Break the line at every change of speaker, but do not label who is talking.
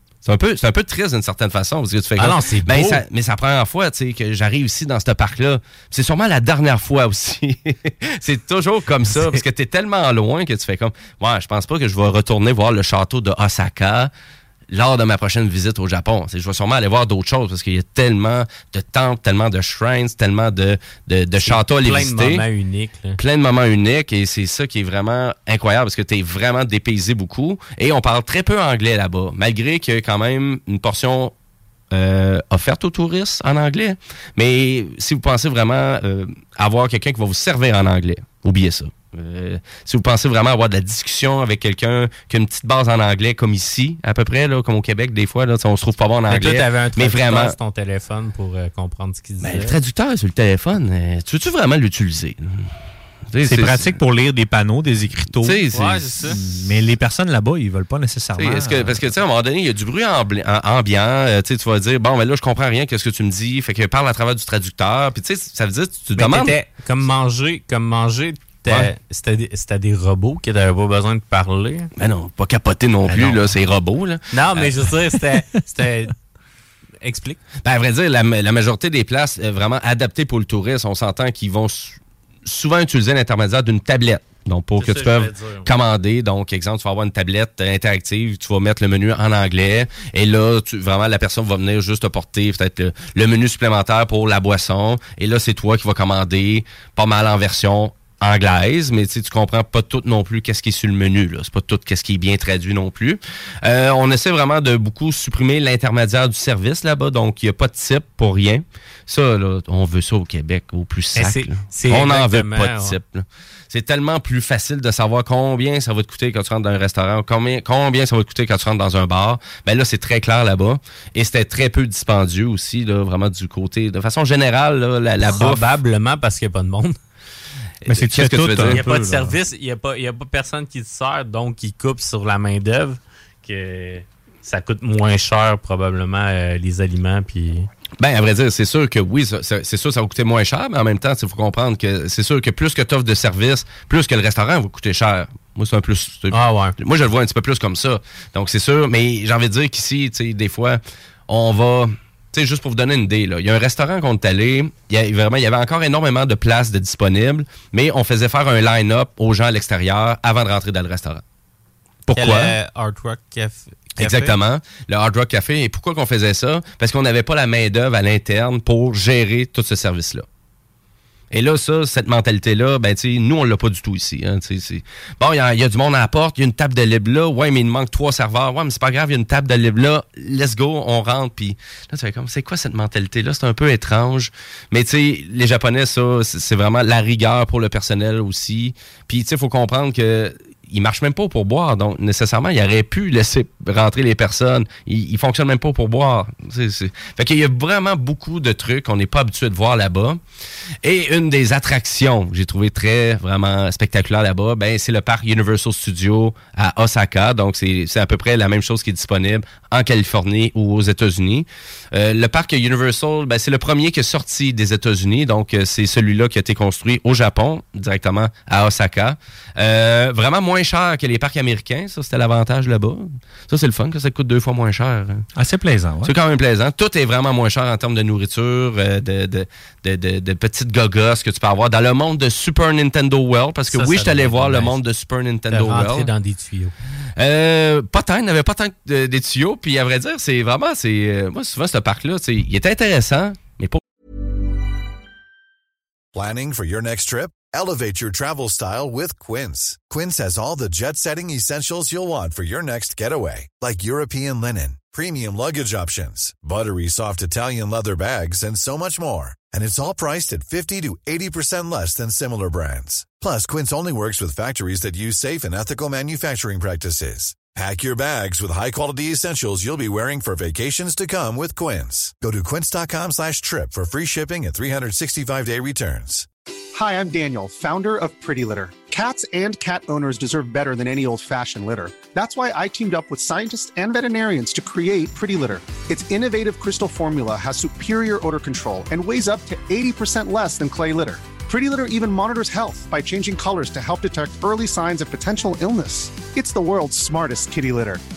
C'est un peu, c'est un peu triste d'une certaine façon parce que tu fais
Ah
comme-
non, c'est
Ben,
beau.
ça- mais c'est la première fois, tu sais, que j'arrive ici dans ce parc-là. C'est sûrement la dernière fois aussi. c'est toujours comme ça parce que t'es tellement loin que tu fais comme, ouais, je pense pas que je vais retourner voir le château de Osaka. Lors de ma prochaine visite au Japon. Je vais sûrement aller voir d'autres choses parce qu'il y a tellement de temples, tellement de shrines, tellement de, de, de châteaux à
plein de moments uniques, là.
Plein de moments uniques et c'est ça qui est vraiment incroyable parce que tu es vraiment dépaysé beaucoup. Et on parle très peu anglais là-bas, malgré qu'il y a quand même une portion euh, offerte aux touristes en anglais. Mais si vous pensez vraiment euh, avoir quelqu'un qui va vous servir en anglais, oubliez ça. Euh, si vous pensez vraiment avoir de la discussion avec quelqu'un qui a une petite base en anglais, comme ici, à peu près, là, comme au Québec, des fois, là, on se trouve pas bon en
Mais
anglais.
toi, t'avais un
mais vraiment,
sur ton téléphone pour euh, comprendre ce qu'il disait.
ben, le traducteur sur le téléphone, euh, tu veux-tu vraiment l'utiliser?
C'est pratique pour lire des panneaux, des écriteaux.
Ouais, ça.
Mais les personnes là-bas, ils veulent pas nécessairement.
que- parce que, tu sais, à un moment donné, il y a du bruit ambiant. euh, tu vas dire, bon, mais là, je comprends rien, qu'est-ce que tu me dis? Fait que parle à travers du traducteur. Puis, tu sais, ça veut dire, tu
Mais
demandes.
comme manger, comme manger,
Ouais.
c'était des- des robots qui n'avaient pas besoin de parler.
Mais non, pas capoter non
Ben
plus,
non.
là, c'est robot, là.
Non, mais
Euh,
je veux dire, c'était-. Explique.
Ben, à vrai dire, la, la majorité des places euh, vraiment adaptées pour le tourisme, on s'entend qu'ils vont sou- souvent utiliser l'intermédiaire d'une tablette. Donc, pour que tu peux commander. Donc, exemple, tu vas avoir une tablette interactive, tu vas mettre le menu en anglais. Et là, tu, vraiment, la personne va venir juste te porter peut-être le, le menu supplémentaire pour la boisson. Et là, c'est toi qui vas commander pas mal en version anglaise, mais tu comprends pas tout non plus qu'est-ce qui est sur le menu. là. C'est pas tout qu'est-ce qui est bien traduit non plus. Euh, on essaie vraiment de beaucoup supprimer l'intermédiaire du service là-bas, donc il n'y a pas de type pour rien. Ça, là, on veut ça au Québec, au plus
Mais
sac. On n'en veut pas de type. là. C'est tellement plus facile de savoir combien ça va te coûter quand tu rentres dans un restaurant, combien, combien ça va te coûter quand tu rentres dans un bar. Ben là, c'est très clair là-bas. Et c'était très peu dispendieux aussi, là, vraiment du côté. De façon générale, là, la, la bouffe.
Probablement parce qu'il n'y a pas de monde.
Mais c'est
Qu'est-ce
que tu veux dire?
Il n'y a pas de service, il n'y a, pas- il y a pas personne qui te sert, donc il coupe sur la main-d'œuvre. Que ça coûte moins cher, probablement, euh, les aliments. Puis...
Ben, à vrai dire, c'est sûr que oui, c'est sûr ça va coûter moins cher, mais en même temps, il faut comprendre que c'est sûr que plus que tu offres de services, plus que le restaurant va coûter cher. Moi, c'est un plus.
Ah ouais.
Moi, je le vois un petit peu plus comme ça. Donc, c'est sûr, mais j'ai envie de dire qu'ici, tu sais, des fois, on va. Tu sais, juste pour vous donner une idée, là, il y a un restaurant qu'on est allé, il y, a, vraiment, il y avait encore énormément de places de disponibles, mais on faisait faire un line-up aux gens à l'extérieur avant de rentrer dans le restaurant. Pourquoi?
Euh, Hard Rock Caf- Café?
Exactement. Le Hard Rock Café. Et pourquoi qu'on faisait ça? Parce qu'on n'avait pas la main-d'œuvre à l'interne pour gérer tout ce service-là. Et là, ça, cette mentalité-là, ben, tu nous, on l'a pas du tout ici. Hein, bon, il y, a- du monde à la porte, il y a une table de libre là. Ouais, mais il manque trois serveurs. Ouais, mais c'est pas grave, il y a une table de libre là. Let's go, on rentre. Puis là, tu fais comme, c'est quoi cette mentalité-là? C'est un peu étrange. Mais tu sais, les Japonais, ça, c'est c'est vraiment la rigueur pour le personnel aussi. Puis, tu sais, il faut comprendre que il marche même pas pour boire. Donc, nécessairement, il aurait pu laisser rentrer les personnes. Il, il fonctionne même pas pour boire. C'est, c'est- Fait qu'il y a vraiment beaucoup de trucs qu'on n'est pas habitué de voir là-bas. Et une des attractions que j'ai trouvé très, vraiment spectaculaire là-bas, ben, c'est le parc Universal Studios à Osaka. Donc, c'est, c'est à peu près la même chose qui est disponible en Californie ou aux États-Unis. Euh, le parc Universal, ben, c'est le premier qui est sorti des États-Unis. Donc, euh, c'est celui-là qui a été construit au Japon, directement à Osaka. Euh, vraiment moins cher que les parcs américains. Ça, c'était l'avantage là-bas. Ça, c'est le fun, que ça coûte deux fois moins cher.
Assez plaisant, ouais.
C'est quand même plaisant. Tout est vraiment moins cher en termes de nourriture, euh, de, de, de, de- de petites gogosses que tu peux avoir dans le monde de Super Nintendo World. Parce que
Ça,
oui,
ça
je
être
voir le monde de Super Nintendo World.
dans des tuyaux.
Euh, pas tant, il n'y avait pas tant de, des tuyaux. Puis à vrai dire, c'est vraiment, c'est euh, moi souvent ce parc-là, il est intéressant, mais pas
Planning for your next trip? Elevate your travel style with Quince. Quince has all the jet setting essentials you'll want for your next getaway, like European linen, premium luggage options, buttery soft Italian leather bags, and so much more. And it's all priced at 50 to 80% less than similar brands. Plus, Quince only works with factories that use safe and ethical manufacturing practices. Pack your bags with high-quality essentials you'll be wearing for vacations to come with Quince. Go to quince.com slash trip for free shipping and 365-day returns.
Hi, I'm Daniel, founder of Pretty Litter. Cats and cat owners deserve better than any old fashioned litter. That's why I teamed up with scientists and veterinarians to create Pretty Litter. Its innovative crystal formula has superior odor control and weighs up to 80% less than clay litter. Pretty Litter even monitors health by changing colors to help detect early signs of potential illness. It's the world's smartest kitty litter.